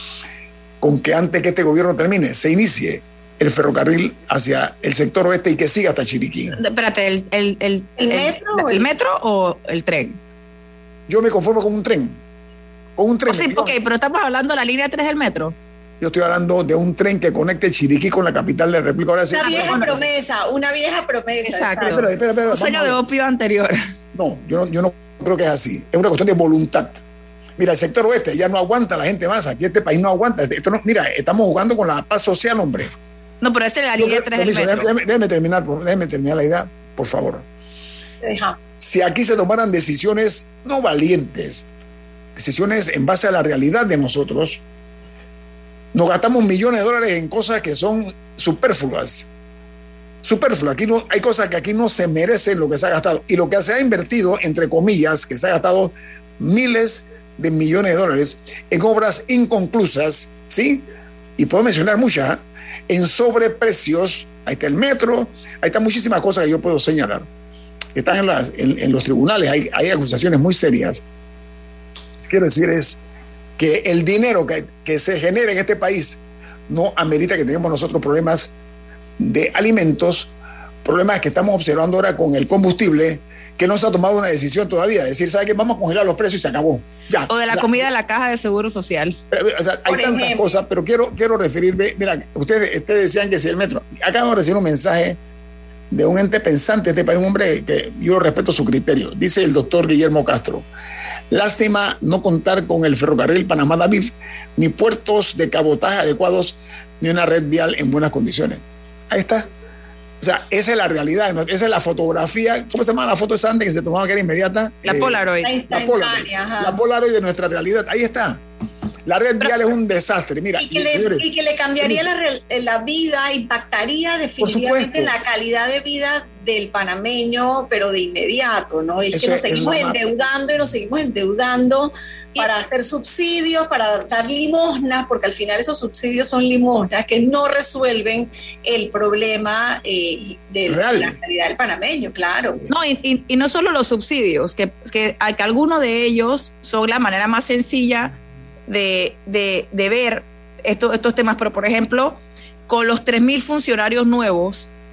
con que antes que este gobierno termine, se inicie el ferrocarril hacia el sector oeste y que siga hasta Chiriquí. Espérate, ¿el, el, el, metro, el, metro o el tren? Yo me conformo con un tren. Con un tren. Oh, sí, ok, pero estamos hablando de la línea 3 del metro. Yo estoy hablando de un tren que conecte Chiriquí con la capital de la República. Ahora una vieja promesa, una vieja promesa. Exacto. Espera, espera, espera, un sueño de opio anterior. No, yo no, yo no creo que es así. Es una cuestión de voluntad. Mira, el sector oeste ya no aguanta la gente más. Aquí este país no aguanta. Esto no, mira, estamos jugando con la paz social, hombre. No, pero esa es la línea 3 del metro. Déjeme, terminar, déjeme terminar la idea, por favor. Deja. Si aquí se tomaran decisiones no valientes, decisiones en base a la realidad de nosotros, nos gastamos millones de dólares en cosas que son superfluas. Superfluas. Aquí no, hay cosas que aquí no se merecen lo que se ha gastado. Y lo que se ha invertido, entre comillas, que se ha gastado miles de millones de dólares en obras inconclusas, ¿sí? Y puedo mencionar muchas, ¿eh? en sobreprecios. Ahí está el metro, ahí están muchísimas cosas que yo puedo señalar. Están en, los tribunales, hay acusaciones muy serias. Quiero decir es que el dinero que, que se genera en este país no amerita que tengamos nosotros problemas de alimentos, problemas que estamos observando ahora con el combustible, que no se ha tomado una decisión todavía. Es decir, ¿sabe qué? Vamos a congelar los precios y se acabó. Ya, o de la comida de la caja de seguro social. o sea, hay tantas cosas, pero quiero, quiero referirme. Mira, ustedes, ustedes decían que si el metro. Acabo de recibir un mensaje de un ente pensante de este país, un hombre que yo respeto su criterio. Dice el doctor Guillermo Castro. Lástima no contar con el ferrocarril Panamá-David, ni puertos de cabotaje adecuados, ni una red vial en buenas condiciones. Ahí está. O sea, esa es la realidad, esa es la fotografía. ¿Cómo se llama la foto de Sande que se tomaba que era inmediata? La eh, Polaroid. La Polaroid, la Polaroid de nuestra realidad. Ahí está. La red vial es un desastre. Mira, y que, le, cambiaría la, vida, impactaría definitivamente la calidad de vida del panameño, pero de inmediato, ¿no? Es que nos seguimos endeudando y nos seguimos endeudando para hacer subsidios, para dar limosnas, porque al final esos subsidios son limosnas que no resuelven el problema eh, de la calidad del panameño, claro. No, y, no solo los subsidios, que, que, que algunos de ellos son la manera más sencilla de, de, de ver estos, estos temas, pero por ejemplo, con los 3.000 funcionarios nuevos,